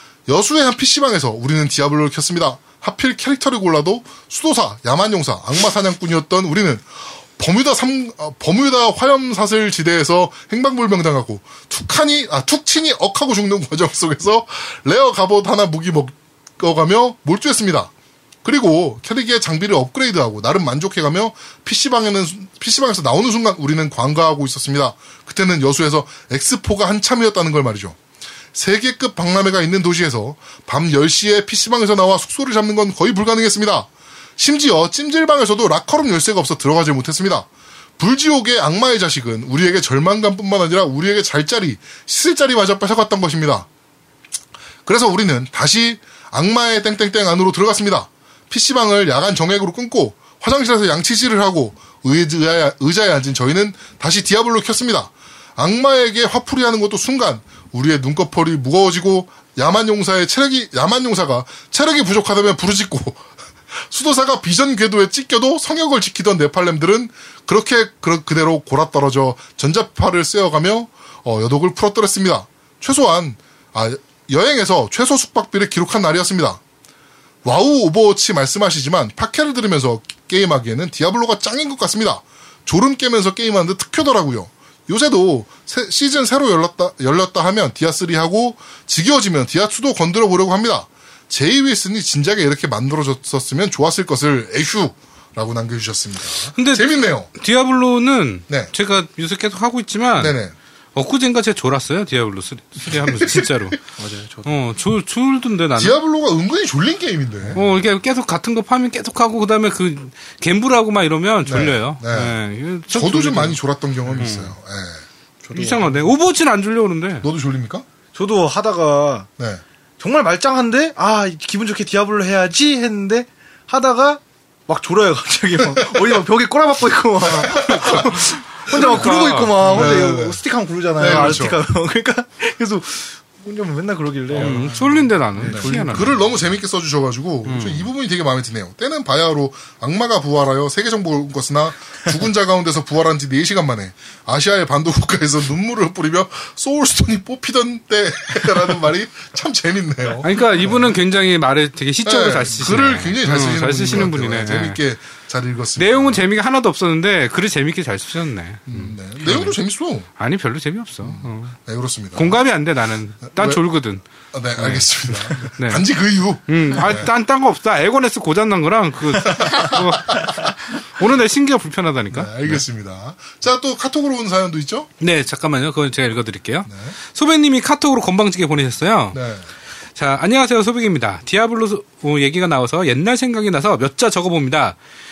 여수의 한 PC방에서 우리는 디아블로를 켰습니다. 하필 캐릭터를 골라도 수도사, 야만용사, 악마사냥꾼이었던 우리는 버뮤다 삼, 어, 버뮤다 화염사슬 지대에서 행방불명당하고 툭하니, 아, 툭치니 억하고 죽는 과정 속에서 레어 갑옷 하나 무기 먹어가며 몰두했습니다. 그리고 캐릭의 장비를 업그레이드하고 나름 만족해가며 PC방에는, PC방에서 나오는 순간 우리는 관가하고 있었습니다. 그때는 여수에서 엑스포가 한참이었다는 걸 말이죠. 세계급 박람회가 있는 도시에서 밤 10시에 PC방에서 나와 숙소를 잡는 건 거의 불가능했습니다. 심지어 찜질방에서도 락커룸 열쇠가 없어 들어가지 못했습니다. 불지옥의 악마의 자식은 우리에게 절망감뿐만 아니라 우리에게 잘자리, 시슬자리마저 뺏어갔던 것입니다. 그래서 우리는 다시 악마의 땡땡땡 안으로 들어갔습니다. PC방을 야간 정액으로 끊고 화장실에서 양치질을 하고 의자에, 의자에 앉은 저희는 다시 디아블로 켰습니다. 악마에게 화풀이 하는 것도 순간 우리의 눈꺼풀이 무거워지고 야만용사의 체력이 야만용사가 체력이 부족하다면 부르짖고 수도사가 비전 궤도에 찢겨도 성역을 지키던 네팔렘들은 그렇게 그, 그대로 골아떨어져 전자파를 쐬어가며 어, 여독을 풀었더랬습니다. 최소한 아, 여행에서 최소 숙박비를 기록한 날이었습니다. 와우 오버워치 말씀하시지만 팟캐를 들으면서 게임하기에는 디아블로가 짱인 것 같습니다. 졸음 깨면서 게임하는데 특효더라고요. 요새도 새- 시즌 새로 열렸다, 열렸다 하면 디아3하고 지겨워지면 디아2도 건드려 보려고 합니다. 제이 윌슨이 진작에 이렇게 만들어졌었으면 좋았을 것을 에휴라고 남겨주셨습니다. 근데- 재밌네요. 디아블로는 네. 제가 요새 계속 하고 있지만 네네. 엊그젠가 제가 졸았어요 디아블로 3, 리 하면서 진짜로 맞아요. 저도. 어 졸, 졸던데 나는 디아블로가 은근히 졸린 게임인데. 어 이게 계속 같은 거 파면 계속 하고 그다음에 그 갬블하고 막 이러면 졸려요 네. 예, 저 저도 좀 졸리더라고요. 음. 많이 졸았던 경험이 있어요. 예. 저도, 이상하네 오버워치는 안 졸려 오는데 너도 졸립니까? 저도 하다가 네. 정말 말짱한데 아 기분 좋게 디아블로 해야지 했는데 하다가 막 졸아요 갑자기 막 어디 막 벽에 꼬라박고 있고 막 혼자 막 구르고 있고 막 혼자 네, 이거 네. 스틱하면 네, 구르잖아요 그렇죠. 아르스틱하면 그러니까 계속 혼자 뭐 맨날 그러길래 음, 졸린데 나는 희한하네 글을 너무 재밌게 써주셔가지고 음. 저 이 부분이 되게 마음에 드네요. 때는 바야흐로 악마가 부활하여 세계 정복을 꿈꿨으나 죽은 자 가운데서 부활한 지 4시간 만에 아시아의 반도 국가에서 눈물을 뿌리며 소울스톤이 뽑히던 때라는 말이 참 재밌네요. 아니, 그러니까 이분은 굉장히 말을 되게 시적으로 네, 잘 쓰시네 글을 굉장히 잘 음, 쓰시는, 잘 분인 쓰시는 것 분이네 네. 같아요. 재밌게 잘 읽었습니다. 내용은 재미가 하나도 없었는데 글을 재밌게 잘 쓰셨네 음, 네. 내용도 재밌어. 네 아니 별로 재미없어 어. 그렇습니다. 공감이 안 돼 나는 난 왜? 졸거든 아, 네 알겠습니다. 네. 단지 그 이유. 음, 아, 딴, 딴 거 없다. 에고네스 고장난 거랑, 그, 그거 오늘 내 신기가 불편하다니까? 네, 알겠습니다. 자 또 카톡으로 온 사연도 있죠? 네, 잠깐만요. 그건 제가 읽어드릴게요. 소배님이 카톡으로 건방지게 보내셨어요. 네. 자, 안녕하세요. 소백입니다. 디아블로 소- 어, 얘기가 나와서 옛날 생각이 나서 몇 자 적어봅니다.